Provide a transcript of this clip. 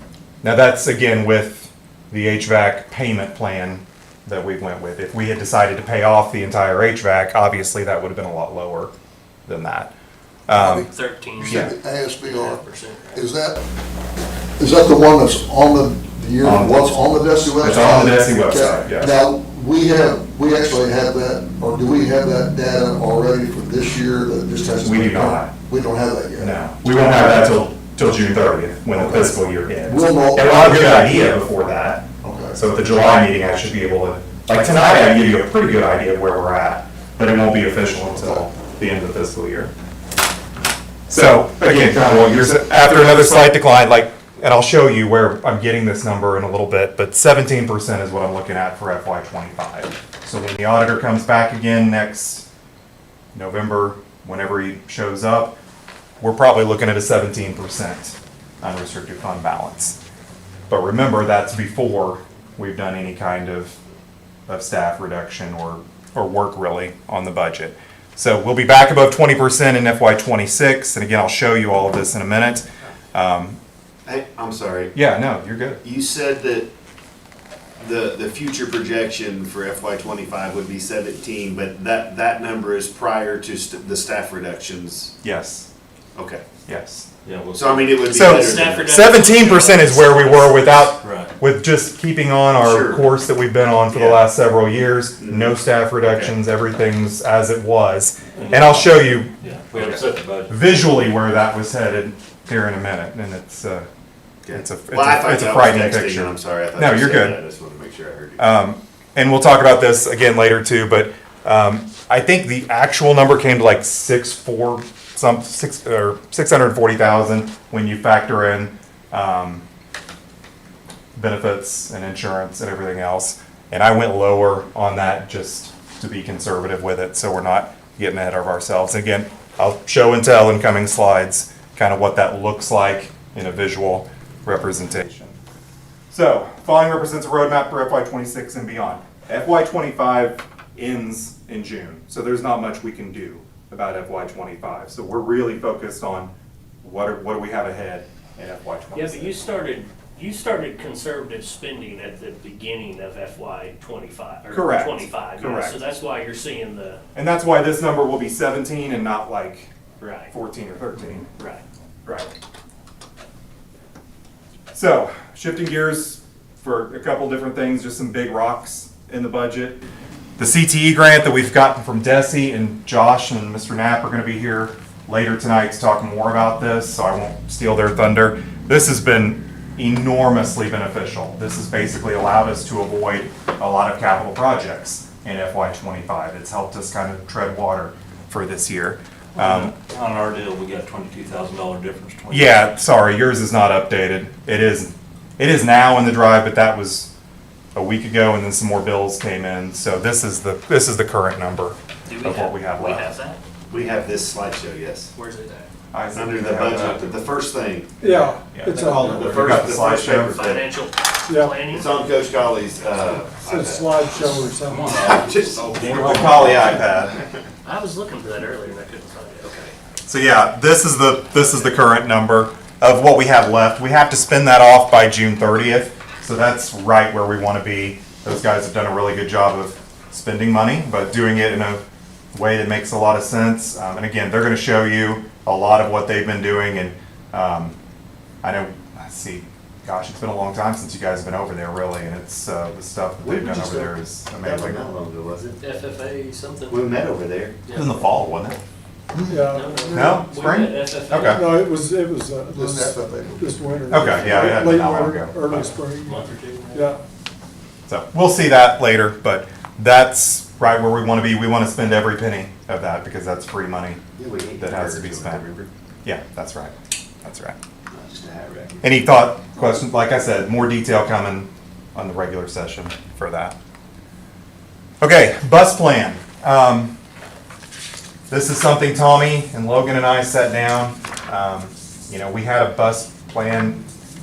Now that's again with the HVAC payment plan that we went with. If we had decided to pay off the entire HVAC, obviously that would have been a lot lower than that. Um, Thirteen. You Yeah. said the ASBR, Percent. is that, is that the one that's on the, the year, On the- what's on the DESI website? It's on the DESI Okay. website, yes. Now, we have, we actually have that, or do we have that data already for this year that just hasn't? We been do not. done? We don't have that yet? no, we won't have that till, till June 30th when the fiscal year ends. We'll know- And we'll have a good idea before that. Okay. So at the July meeting, I should be able to, like tonight, I can give you a pretty good idea of where we're at, but it won't be official until the end of the fiscal year. So again, kind of what you're sa- after another slight decline, like, and I'll show you where I'm getting this number in a little bit, but seventeen percent is what I'm looking at for FY twenty-five. So when the auditor comes back again next November, whenever he shows up, we're probably looking at a seventeen percent unrestricted fund balance. But remember, that's before we've done any kind of, of staff reduction or, or work really on the budget. So we'll be back above twenty percent in FY twenty-six, and again, I'll show you all of this in a minute. Um, Hey, I'm sorry. yeah, no, you're good. You said that the, the future projection for FY twenty-five would be seventeen, but that, that number is prior to st- the staff reductions. Yes, Okay. yes. Yeah, well, So I mean, it would be So- better Staff than. reduction. Seventeen percent is where we were without, Right. with just keeping on our Sure. course that we've been on for the Yeah. Mm-hmm. last several years. No staff reductions, everything's as it was. And I'll show you yeah, we have set the budget. visually where that was headed here in a minute, and it's, uh, Okay. it's a, it's Well, I thought a, it's a that was frightening texting, and picture. I'm sorry. I thought No, you you're said good. Um, that. I just wanted to make sure I heard you. And we'll talk about this again later too, but, um, I think the actual number came to like six, four, some, six, or six hundred and forty thousand when you factor in, um, benefits and insurance and everything else. And I went lower on that just to be conservative with it, so we're not getting ahead of ourselves. Again, I'll show and tell in coming slides, kind of what that looks like in a visual representation. So, following represents a roadmap for FY twenty-six and beyond. FY twenty-five ends in June, so there's not much we can do about FY twenty-five. So we're really focused on what are, what do we have ahead in FY Yeah, twenty-six. but you started, you started conservative spending at the beginning of FY twenty-five, or Correct. twenty-five. yeah, Correct. So that's why you're seeing the, And that's why this number will be 17 and not like right, 14 or 13. right. Right. So, shifting gears for a couple different things, just some big rocks in the budget. The CTE grant that we've gotten from Desi and Josh and Mr. Knapp are gonna be here later tonight to talk more about this, so I won't steal their thunder. This has been enormously beneficial. This has basically allowed us to avoid a lot of capital projects in FY twenty-five. It's helped us kind of tread water for this year. Um, On our deal, we got twenty-two thousand dollar difference. 20. yeah, sorry, yours is not updated. It is, it is now in the drive, but that was a week ago, and then some more bills came in. So this is the, this is the current number Do of what we have We have left. that? We have this slideshow, yes. Where's it at? I said Under we the have budget, that. the first thing, Yeah, Yeah. it's They call on, it- there. the We got the first, the first slideshow. paper thing. Financial Yeah. planning? It's on Coach Colley's, uh. it's a iPad. slideshow or something. Just, oh, The Poly iPad. I was looking for that earlier and I couldn't find it. Okay. So yeah, this is the, this is the current number of what we have left. We have to spend that off by June thirtieth, so that's right where we want to be. Those guys have done a really good job of spending money, but doing it in a way that makes a lot of sense. Um, and again, they're gonna show you a lot of what they've been doing and, um, I know, I see, gosh, it's been a long time since you guys have been over there really, and it's, uh, the stuff that We they've done just over there don't- is That wasn't amazing. that long ago, was it? FFA something? We met over there. It was in the fall, wasn't it? yeah. No? Spring? Okay. No, it was, it was, uh, This this, FFA. this winter. Okay, yeah, it hadn't been Late that long winter, ago, early but- spring, Month or two. yeah. So we'll see that later, but that's right where we want to be. We want to spend every penny of that because that's free money. Yeah, we ate That has to be burgers, spent. remember? Yeah, that's right. That's right. Not Just a hat rack. Any thought, questions? Like I said, more detail coming on the regular session for that. Okay, bus plan. Um, this is something Tommy and Logan and I sat down. Um, you know, we had a bus plan.